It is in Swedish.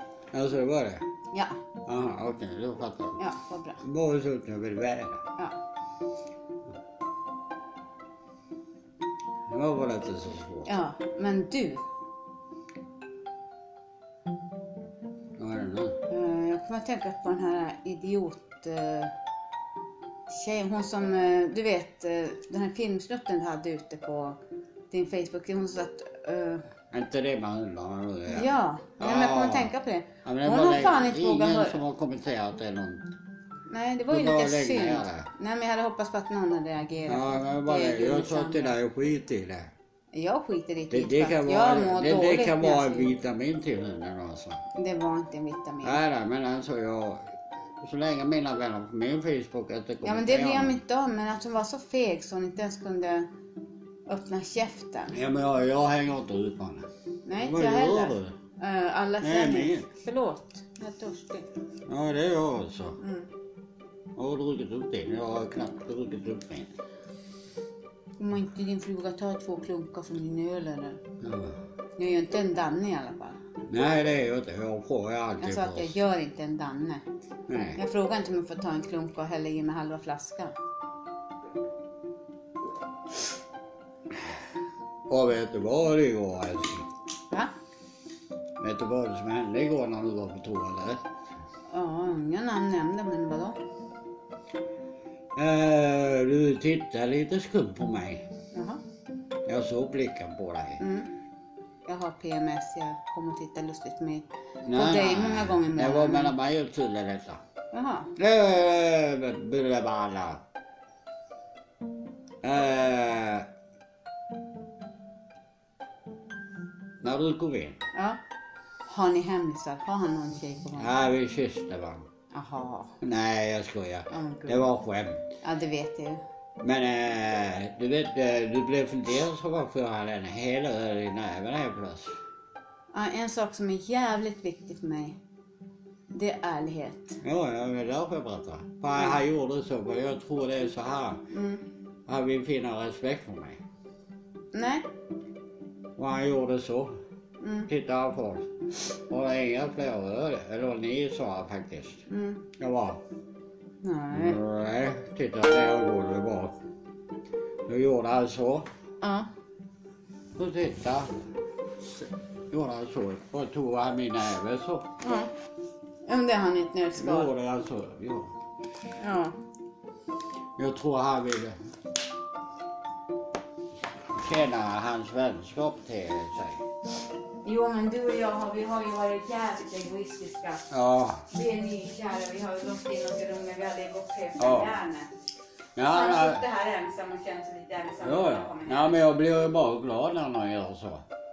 Alltså, det var det? ja, Jaha, okej, då fattar jag. ja, vad bra. Bara så att jag vill vara. Ja, Det var bara inte så svårt. ja, men du. Vad är det nu? Eh, Jag kommer att tänka på den här idiot... eh, Tjejen, hon som, eh, du vet, eh, den här filmsnutten du hade ute på din Facebook. Hon sa att... eh, Är inte det man undrar nu? ja, Nej, men jag kommer att Ja. tänka på det. Ja, men det Hon var har väl fan inte ingen vågat som höra. har kommenterat det någon. Nej, det var ju Det var lite länge, synd. ja, det. Nej, men jag hade hoppats på att någon hade reagerat. Ja, på men bara det det. du Jag och sa till Sandra. dig, skit i det. Jag skiter i Det, skit det för kan att vara, jag mår det, dåligt det kan när jag vara en skriver. vitamin till henne. Alltså. Det var inte en vitamin. Nej, nej, men alltså jag... Så länge mina vänner på min Facebook inte Ja men det bryr jag kommenterar mig inte om, men att hon var så feg så hon inte ens kunde öppna käften. Ja, men jag, jag hänger inte ut på henne. Nej, Vad inte jag gör heller. du? Eh, alla Nej, säger men ingen. Förlåt, jag är törstig. Ja, det är jag också. Mm. Jag har druckit upp din. Jag har knappt druckit upp min. Kommer inte din fruga ta två klunkar från din öl eller? Ja. Jag gör inte en danne i alla fall. Nej, det är jag inte. Jag frågar Jag alltid sa att jag först. gör inte en danne. Nej. Jag frågar inte om jag får ta en klunk och hälla i mig halva flaskan. Och vet du vad det var, älskling? Va? Vet du vad som hände igår när du var på toalett? Ja, inga namn nämnda, men vadå? Eh, du tittade lite skumt på mig. Jaha. Jag såg blicken på dig. Mm. Jag har PMS, jag kommer att titta lustigt med på Nej, dig nej. många gånger i Det var månaden. mellan mig och Tulle detta. Jaha. Eh, Bulleballa. Eh, när du kom in. Ja. Har ni hemlisar? Har han någon tjej på gång? Ja, vi kysste varandra. Jaha. Nej, jag skojar. Ja, men gud. Det var skämt. Ja, det vet jag ju. Men eh, du vet, eh, du blev fundersam på varför jag hade en hel öl i näven helt plötsligt. Ja, en sak som är jävligt viktig för mig, det är ärlighet. Ja, ja, det är därför jag berättar. För han han gjorde så, men jag tror det är så här. Mm. Han vill finna respekt för mig. Nej. Och han gjorde så. Mm. Tittade på oss. Och det inga fler öl, eller ni sa faktiskt. Mm. Jag bara, Mm. Nej. nej, titta ner och går det bra. Nu gjorde han så, Ja. och titta. Gjorde han så, och tog han min näve så. ja. Ja, men det har ni ett nötskal. Gjorde han så, ja. Ja. Jag tror han ville känna hans vänskap till sig. Jo, men du och jag har, vi har ju varit jävligt egoistiska. Ja, Vi är nykära, vi har ju gått in och grumlat, vi hade gått på Ja. hjärnet. ja, Han har ja, suttit här ensam och känt sig lite ensam. när ja, han ja. kommer hem. ja men jag blir ju bara glad när han gör så. Jag